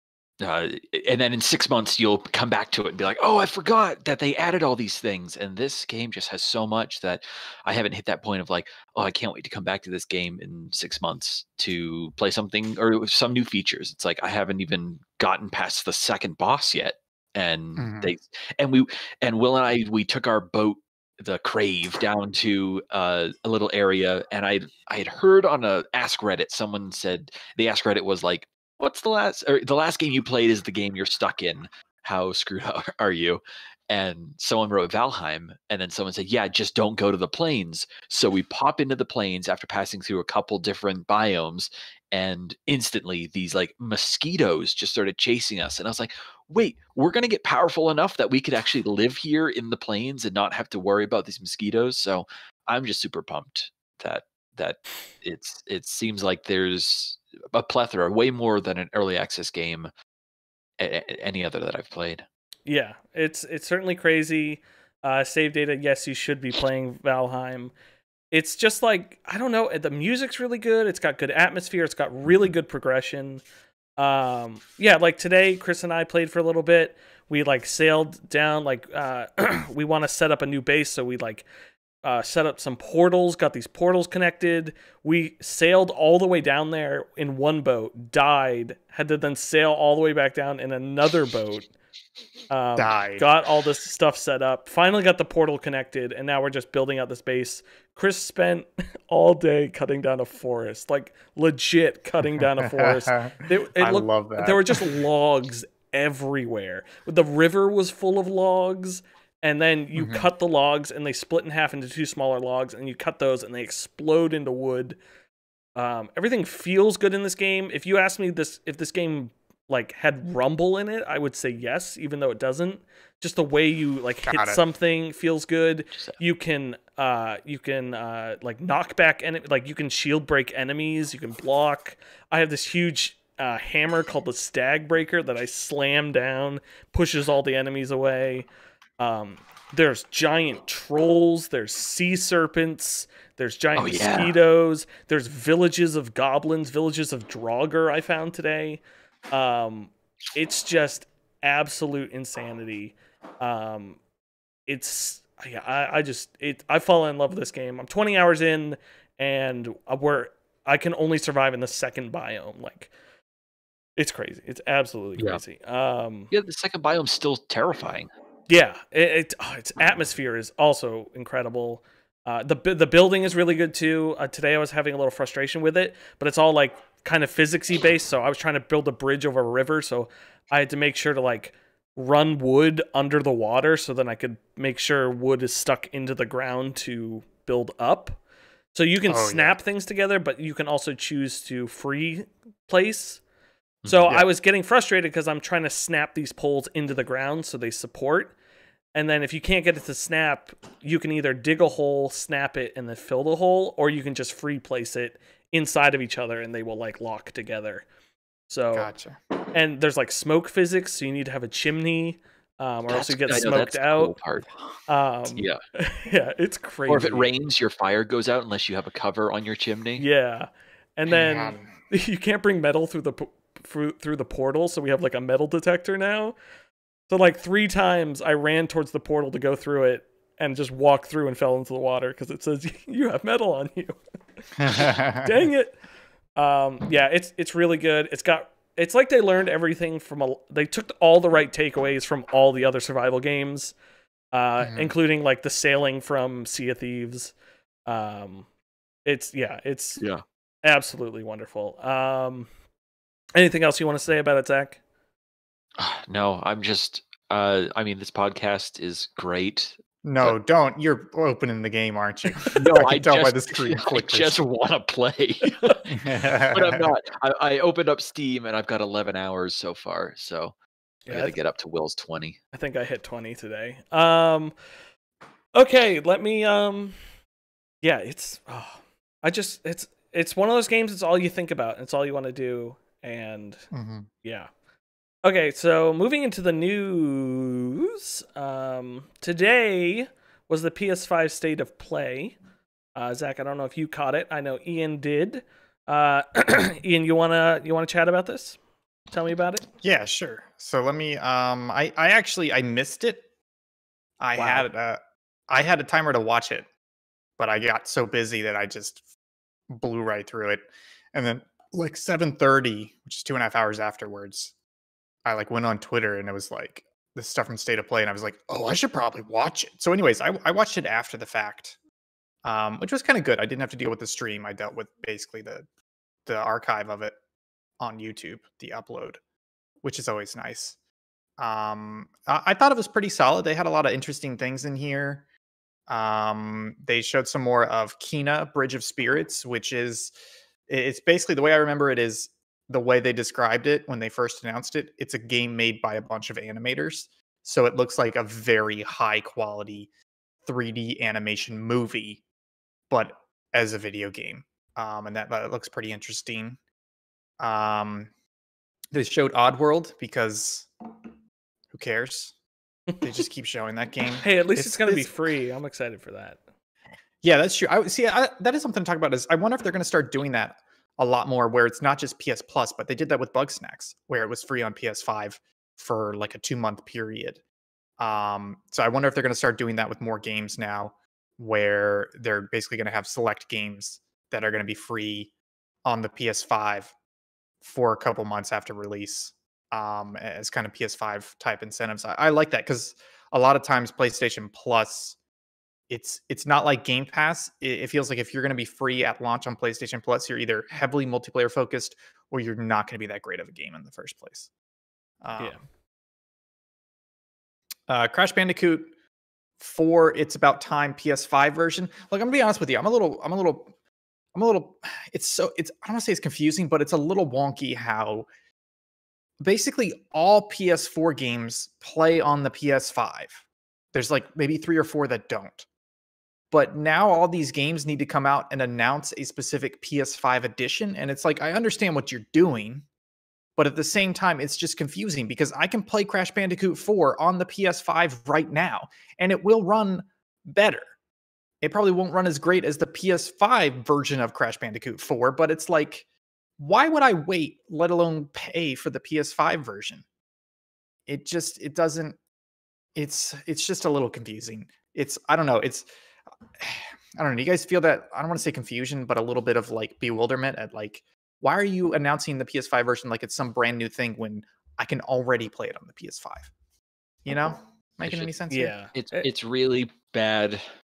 uh, and then in six months you'll come back to it and be like, oh, I forgot that they added all these things, and this game just has so much that I haven't hit that point of like, oh, I can't wait to come back to this game in six months to play something or some new features. It's like I haven't even gotten past the second boss yet, and Mhm. they and we and Will and I we took our boat the Karve down to uh, a little area and i i had heard on a ask reddit someone said the ask reddit was like what's the last or the last game you played is the game you're stuck in how screwed are you? And someone wrote valheim and then someone said yeah just don't go to the plains. So we pop into the plains after passing through a couple different biomes and instantly these like mosquitoes just started chasing us and i was like wait we're going to get powerful enough that we could actually live here in the plains and not have to worry about these mosquitoes? So i'm just super pumped that that it's it seems like there's a plethora way more than an early access game any other that i've played Yeah, it's it's certainly crazy. Uh, save data. Yes, you should be playing Valheim. It's just like I don't know. The music's really good. It's got good atmosphere. It's got really good progression. Um, yeah, like today, Chris and I played for a little bit. We like sailed down. Like uh, we want to set up a new base, so we like uh, set up some portals. Got these portals connected. We sailed all the way down there in one boat. Died. Had to then sail all the way back down in another boat. Um, Died. Got all this stuff set up. Finally got the portal connected, and now we're just building out this base. Chris spent all day cutting down a forest, like legit cutting down a forest. It, it I looked, love that. there were just logs everywhere. The river was full of logs, and then you Mhm. cut the logs, and they split in half into two smaller logs, and you cut those, and they explode into wood. Um, everything feels good in this game. If you ask me this, if this game like had rumble in it, I would say yes, even though it doesn't. just the way you like hit it. something feels good. You can uh you can uh like knock back and like you can shield break enemies, you can block. I have this huge uh, hammer called the stag breaker that I slam down, pushes all the enemies away. Um there's giant trolls, there's sea serpents, there's giant Oh, yeah. mosquitoes, there's villages of goblins, villages of Draugr I found today. Um it's just absolute insanity. Um, it's yeah, I, I just it I fall in love with this game. I'm 20 hours in, and we're I can only survive in the second biome. Like, it's crazy. It's absolutely Yeah. crazy. Um, Yeah, the second biome's still terrifying. Yeah, it, it oh, its atmosphere is also incredible. Uh, the the building is really good too. Uh, today I was having a little frustration with it, but it's all like kind of physicsy based. So I was trying to build a bridge over a river, so I had to make sure to like run wood under the water, so then I could make sure wood is stuck into the ground to build up. So you can Oh, yeah. snap things together, but you can also choose to free place. So Mhm. Yeah. I was getting frustrated because I'm trying to snap these poles into the ground so they support. And then if you can't get it to snap, you can either dig a hole, snap it, and then fill the hole, or you can just free place it inside of each other and they will like lock together. So Gotcha. and there's like smoke physics, so you need to have a chimney, um, or else you get I know, smoked that's the cool out. part. Um, Yeah. yeah, it's crazy. Or if it rains, your fire goes out unless you have a cover on your chimney. Yeah, and then Man. you can't bring metal through the through through the portal, so we have like a metal detector now. So like three times I ran towards the portal to go through it and just walked through and fell into the water because it says you have metal on you. Dang it. Um, yeah, it's it's really good. It's got it's like they learned everything from a they took all the right takeaways from all the other survival games, uh, Mhm. including like the sailing from Sea of Thieves. Um, it's yeah, it's Yeah. absolutely wonderful. Um, anything else you want to say about it, Zach? No, I'm just. Uh, I mean, this podcast is great. No, don't. You're opening the game, aren't you? No, I I, can tell by just, the screen I just want to play, but I'm not. I, I opened up Steam and I've got 11 hours so far, so I got to get up to Will's 20. I think I hit 20 today. Um okay, let me um yeah, it's oh, I just it's it's one of those games it's all you think about. It's all you want to do and Mhm. yeah. Okay, so moving into the news, um today was the PS5 state of play. Uh Zach, I don't know if you caught it. I know Ian did. Uh Ian, you want to you want to chat about this? Tell me about it. Yeah, sure. So let me. Um, I I actually I missed it. I Wow. had a I had a timer to watch it, but I got so busy that I just blew right through it. And then like seven thirty, which is two and a half hours afterwards, I like went on Twitter and it was like this stuff from State of Play, and I was like, oh, I should probably watch it. So, anyways, I I watched it after the fact, um, which was kind of good. I didn't have to deal with the stream. I dealt with basically the the archive of it on YouTube, the upload, which is always nice. Um, I, I thought it was pretty solid. They had a lot of interesting things in here. Um, they showed some more of Kena Bridge of Spirits, which is it's basically the way I remember it is the way they described it when they first announced it. It's a game made by a bunch of animators, so it looks like a very high quality 3D animation movie, but as a video game. Um, and that, that looks pretty interesting. Um, they showed Oddworld because who cares? They just keep showing that game. Hey, at least it's, It's- going to be free. I'm excited for that. Yeah, that's true. I see. I, that is something to talk about. Is I wonder if they're going to start doing that a lot more, where it's not just PS Plus, but they did that with Bugsnax, where it was free on PS5 for like a two month period. Um, so I wonder if they're going to start doing that with more games now, where they're basically going to have select games that are going to be free on the PS5 for a couple months after release, um, as kind of PS5 type incentives. I, I like that because a lot of times PlayStation Plus it's it's not like Game Pass. It, it feels like if you're going to be free at launch on PlayStation Plus, you're either heavily multiplayer focused or you're not going to be that great of a game in the first place. Um, Yeah. Uh, Crash Bandicoot for its about time PS5 version. Like I'm gonna be honest with you, I'm a little, I'm a little, I'm a little. It's so it's I don't want to say it's confusing, but it's a little wonky how basically all PS4 games play on the PS5. There's like maybe three or four that don't. But now all these games need to come out and announce a specific PS5 edition. And it's like, I understand what you're doing, but at the same time, it's just confusing because I can play Crash Bandicoot 4 on the PS5 right now and it will run better. It probably won't run as great as the PS5 version of Crash Bandicoot 4, but it's like, why would I wait, let alone pay for the PS5 version? It just, it doesn't, it's, it's just a little confusing. It's, I don't know, it's, I don't know. Do you guys feel that? I don't want to say confusion, but a little bit of like bewilderment at like, why are you announcing the PS5 version like it's some brand new thing when I can already play it on the PS5? You know, making should- any sense? here? Yeah. It's It- it's really bad.